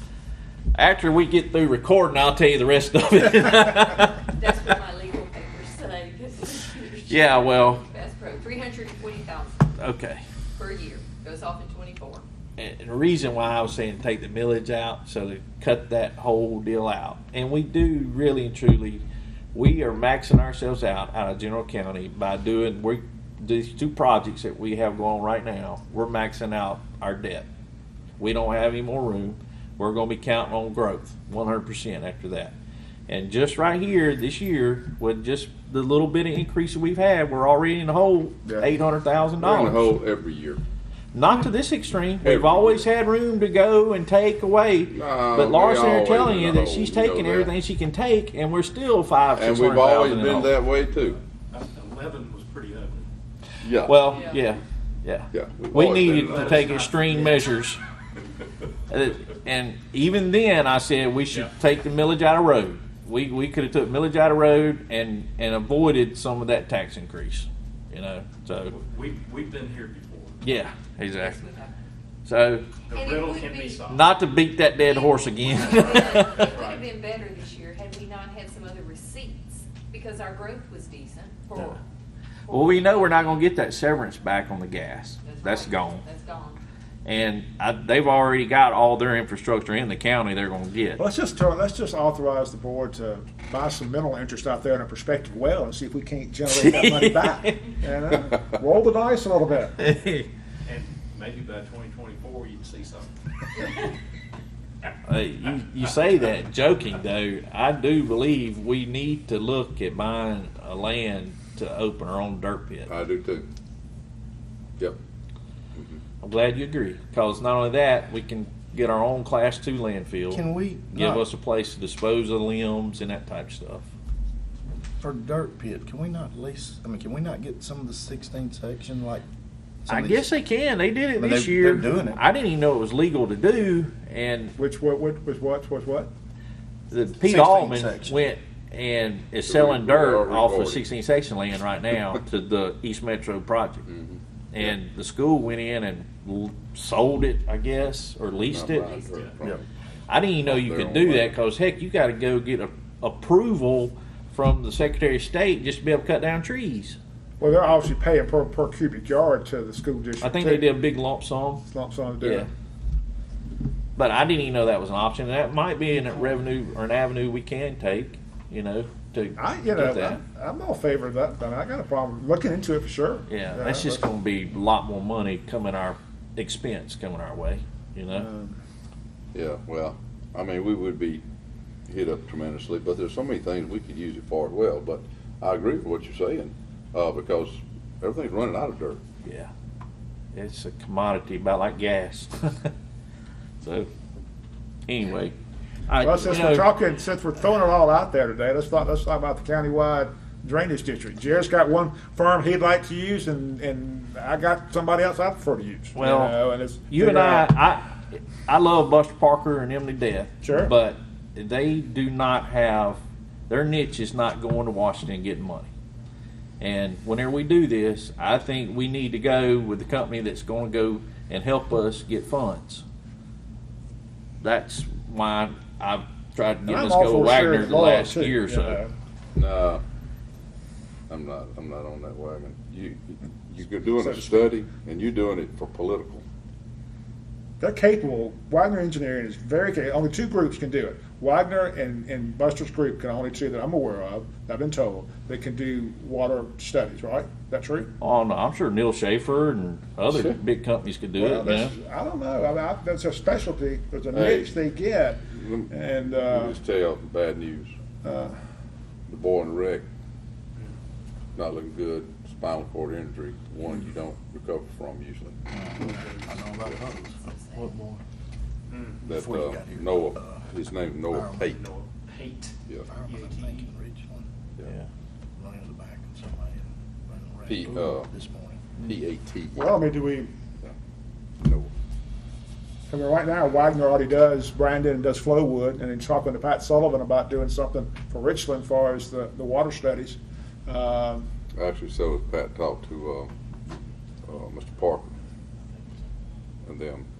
After we get through recording, I'll tell you the rest of it. That's what my legal papers say. 'cause it's- Yeah, well- Best pro, three hundred and twenty thousand okay. per year, goes off in twenty-four. And the reason why I was saying take the millage out, so to cut that whole deal out. And we do really and truly, we are maxing ourselves out out of General County by doing we these two projects that we have going right now. We're maxing out our debt. We don't have any more room. We're going to be counting on growth, 100% after that. And just right here this year, with just the little bit of increase that we've had, we're already in the hole, Yeah. eight hundred thousand We're in dollars. the hole every year. Not to this extreme. Every We've always had room to go and take away. No, but Laura's we here always telling been you a that hole. she's You know taking that. everything she can take, and we're still five, And six we've hundred always thousand. in the been hole. that way too. Eleven was pretty ugly. Yeah. Well, Yeah. yeah, yeah. Yeah, we've We always been needed that to way. take extreme measures. Uh, And even then, I said we should Yeah. take the millage out of road. We, we could have took millage out of road and, and avoided some of that tax increase, you know, so, We, we've been here before. yeah, exactly. So, The And it riddle would can be be- solved. not to beat that dead horse again. It would have been better this year had we not had some other receipts, because our growth was decent for. Well, we know we're not going to get that severance back on the gas. That's right. gone. That's gone. And I, they've already got all their infrastructure in the county they're going to get. Let's just tell, let's just authorize the board to buy some mental interest out there in a prospective well and see if we can't generate that money back. And, uh, roll the dice a little bit. And maybe by twenty twenty-four, you can see something. Uh, you, you say that joking, though. I do believe we need to look at buying a land to open our own dirt pit. I do too. Yep. I'm glad you agree. Because not only that, we can get our own Class 2 landfill. Can we Give not- us a place to dispose of limbs and that type of stuff. For dirt pit, can we not lease, I mean, can we not get some of the sixteen section like? some I of these- guess they can. They did it Well, this they- year. they're doing it. I didn't even know it was legal to do, and Which, what, what, was what, was what? the 16 Pete Allman section. went and is So selling we- we are dirt off of rewarded. 16 section land right now to the East Metro project. Mm-hmm. And the school went in and l- sold it, I guess, or leased Not it. buying dirt from Yeah. it. I didn't even know you Their could own do that land. because heck, you got to go get a, approval from the Secretary of State just to be able to cut down trees. Well, they're obviously paying per, per cubic yard to the school district. I think they too. did a big lump sum. Lump sum to do Yeah. it. But I didn't even know that was an option. And that might be an revenue or an avenue we can take, you know, to I, you get know, that. I'm, I'm all favor of that, but I got a problem looking into it for sure. Uh, yeah, You know, that's just but- going to be a lot more money coming our expense coming our way, you know. Uh-huh. Yeah, well, I mean, we would be hit up tremendously, but there's so many things we could use it for as well, but I agree with what you're saying, uh, because everything's running out of dirt. yeah, it's a commodity about like gas. so anyway, I Well, you since know, we're talking, since we're throwing it all out there today, let's talk, let's talk about the countywide drainage district. Jerry's got one firm he'd like to use and, and I got somebody else I prefer to use. you Well, know, and it's uh, You and figure I, out- I, I love Buster Parker and Emily Death. Sure. But they do not have their niche is not going to Washington and getting money. And whenever we do this, I think we need to go with the company that's going to go and help us get funds. That's why I've tried to and get I'm us all go for sharing Wagner the law, last too, year or you so. know. No, I'm not, I'm not on that wagon. You, you're doing a study and you're doing it for political. They're capable, Wagner Engineering is very capable, only two groups can do it. Wagner and, and Buster's group can only two that I'm aware of, that I've been told, that can do water studies, right? That true? Oh, no, I'm sure Neil Schaefer and other Sure. big companies could do Well, it. Yeah. that's, I don't know, I mean, I, that's a specialty, there's a Hey. niche they get Mm-hmm. and, Let me uh, just tell you bad news. uh, The boy in the wreck, not looking good, spinal cord injury, one you don't recover from usually. I know about those. What more? That, Before you uh, got here. Noah, his name Noah Ireland. Pate. No, hate. Yeah, I remember that thing in Ridgeland, yeah. running to the back and somebody running around. He, uh, This morning. P A T. E. well, I mean, do we, Noah. I mean, right now Wagner already does Brandon and does Flowwood, and then talking to Pat Sullivan about doing something for Richland as far as the, the water studies. Um, Actually, so was Pat talked to, uh, uh, Mr. Parker. And them,